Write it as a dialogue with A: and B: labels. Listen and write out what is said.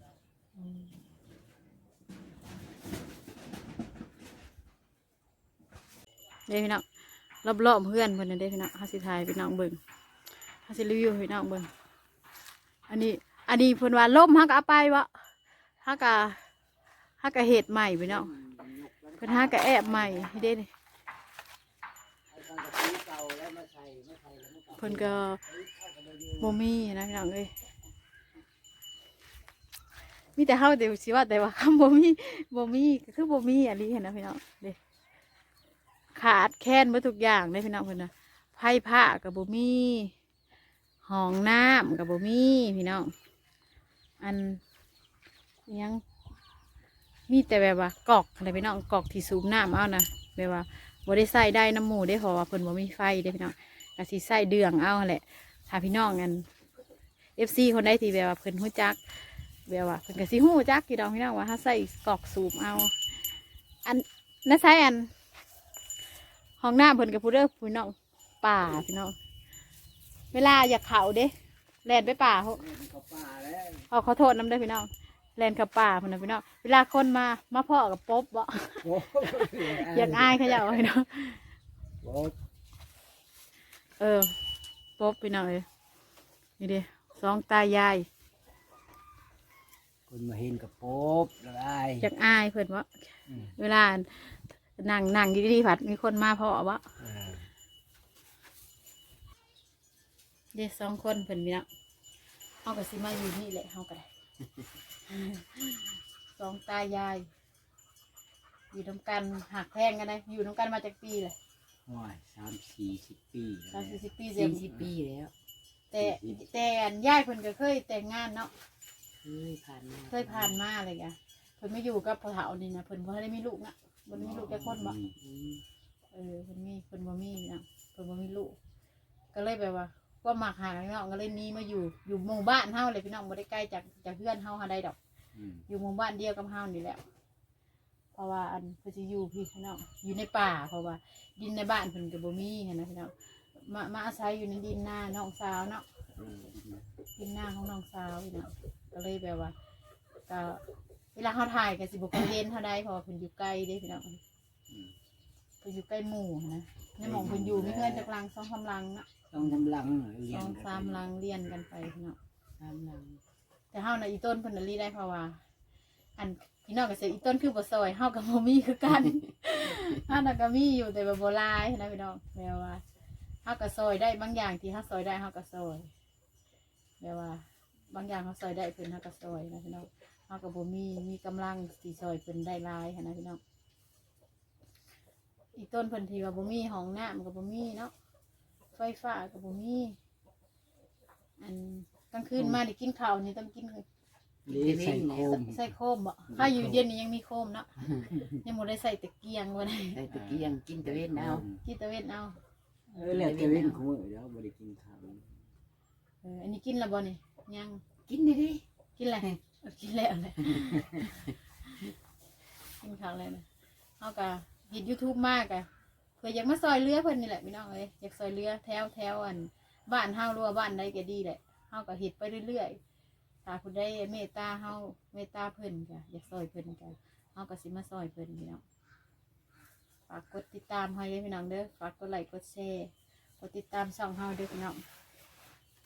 A: อืมเด้พี่น้องรอบๆเพื่อนเพิ่นน่ะเด้พี่น้องเฮาสิถ่ายพี่น้องเบิ่งเฮา สิรีวิวให้พี่น้องเบิ่งอันนี้ อันนี้เพิ่นว่าล่มฮาก็เอาไปบ่เฮาก็เฮาก็เฮ็ดใหม่พี่น้องเพิ่นฮาก็แอบใหม่เด้นี่เพิ่นก็บ่มีนะพี่น้องเอ้ยมีแต่เฮาแต่สิว่าแต่ว่าคำบ่มีบ่มีก็คือบ่มีอันนี้เห็นนะพี่น้องเด้ขาดแคลนบ่ทุกอย่างเลยพี่น้องเพิ่นน่ะไผ่ผ้าก็บ่มี ห้องน้ำก็บ่มีพี่น้องอันยังมีแต่แบบว่ากอกอะไรพี่น้องกอกที่สูบน้ำเอานะแบบว่าบ่ได้ใส่ได้น้ำหมูได้เพราะว่าเพิ่นบ่มีไฟเด้พี่น้องก็สิใส่เดืองเอาแหละถ้าพี่น้องกัน FC คนใดที่แบบว่าเพิ่นฮู้จักแบบว่าเพิ่นก็สิฮู้จักพี่น้องพี่น้องว่าถ้าใส่กอกสูบเอา อันนั่นใส่อันห้องน้ำเพิ่นกับผู้เด้อพี่น้องป่าพี่น้อง เวลาอยากเขาเด้แล่นไปป่าเขา
B: เขาป่าแล้ว
A: เอาขอโทษน้ำเด้อพี่น้องแล่นกับป่าพุ่นนะพี่น้องเวลาคนมามาพ่อกับป๊บบ่
B: โอ้
A: อยากอายเขาอยากเอาพี่น้อง
B: โอ้
A: เออป๊บพี่น้องเลยนี่เด้สองตายาย
B: คนมาเห็นกับโป๊บแล้วไอ้
A: อยากอายเพิ่นว่า
B: อืม
A: เวลานั่งนั่งอยู่ดีๆผัดมีคนมาพ่อบ่
B: อ่า
A: เด็กสองคนเพิ่นพี่น้องเฮาก็สิมาอยู่นี่แหละเฮาก็ได้ สองตายาย อยู่น้ำกันหักแพงกันได้อยู่น้ำกันมาจากปีเลย
B: โอ้ยสามสี่สิบปี
A: สามสี่สิบปีเส
C: สี่สิบปีแล้ว
A: แต่แต่อันยายเพิ่นก็เคยแต่งงานเนาะ
C: เคยผ่านมา
A: เคยผ่านมาอะไรกันเพิ่นไม่อยู่กับพ่อเฒ่านี่นะเพิ่นบ่ได้มีลูกนะบ่ได้มีลูกแค่คนบ่
C: อืม
A: เออเพิ่นมีเพิ่นบ่มีนะเพิ่นบ่มีลูก ก็เลยแบบว่า ก็มักหาพี่น้องก็เลยหนี้มาอยู่อยู่หมู่บ้านเฮาเลยพี่น้องบ่ได้ไกลจากจากเพื่อนเฮาหาใดดอก
B: อืม
A: อยู่หมู่บ้านเดียวกับเฮานี่แหละเพราะว่าอันเพิ่นสิอยู่พี่พี่น้องอยู่ในป่า เพราะว่า ดินในบ้านเพิ่นก็บ่มีหั้นนะพี่น้องมามาอาศัยอยู่ในดินหน้าน้องสาวเนาะ
B: อืม
A: ดินหน้าของน้องสาวพี่น้องก็เลยแบบว่าก็เวลาเฮาถ่ายก็สิบ่ค่อยเห็นเท่าใดเพราะว่าเพิ่นอยู่ไกลเด้พี่น้อง
B: อืม
A: เพิ่นอยู่ใกล้หมู่นะในหม่องเพิ่นอยู่มีเพื่อนจักลังสองสามลังเนาะ
B: ต้องกำลังเรี
A: ส
B: ย
A: อนง
B: กัน
A: สามลังเรียนกันไปพี่น้อง
C: ตามหลัง
A: แต่เฮาน่ะอีต้นเพิ่นน่ะรีได้เพราะว่า อันพี่น้องก็เสียอีต้นคือบ่ซอยเฮากับบ่มีคือกัน เฮาน่ะก็มีอยู่แต่ว่าบ่หลายนะพี่น้องแปลว่าเฮาก็ซอยได้บางอย่างที่เฮาซอยได้เฮาก็ซอยแปลว่า บางอย่างเฮาซอยได้เพิ่นเฮาก็ซอยนะพี่น้องเฮาก็บ่มีมีกำลังสิซอยเพิ่นได้หลายหั้นนะพี่น้อง อีต้นเพิ่นที่ว่าบ่มีห้องน้ำก็บ่มีเนาะ ไฟฟ้าก็บ่มีอันกลางคืนมาได้กินข้าวนี่ต้องกิน
B: นี่ใส่โคม
A: ใส่โคมบ่ถ้าอยู่เย็นนี่ยังมีโคมเนาะยังบ่ได้ใส่ตะเกียงบ่ได้
C: แต่ตะกี้ยังกินตะเวนเอา
A: กินตะเวนเอา
B: เออแล้วจะเล่นของมือเดี๋ยวบริกินข้าว
A: เอออันนี้กินแล้วบ่นี่ยัง
C: กินดิดิ
A: กินแล้วเออกินแล้วแหละกินข้าวแล้วนะเฮาก็เฮ็ด YouTube มากอะเพื่ออยากมาซอยเรือเพิ่อนนี่แหละพี่น้องเอ้ยอยากซอยเรือแถวแถวอัน บ้านเฮารือว่าบ้านใดก็ดีแหละเฮาก็เฮ็ดไปเรื่อยๆถ้าผู้ใดเมตตาเฮาเมตตาเพิ่นก็อยากซอยเพิ่นก็เฮาก็สิมาซอยเพิ่นพี่น้องฝากกดติดตามให้ด้วยพี่น้องเด้อฝากกดไลค์กดแชร์กดติดตามช่องเฮาเด้อพี่น้อง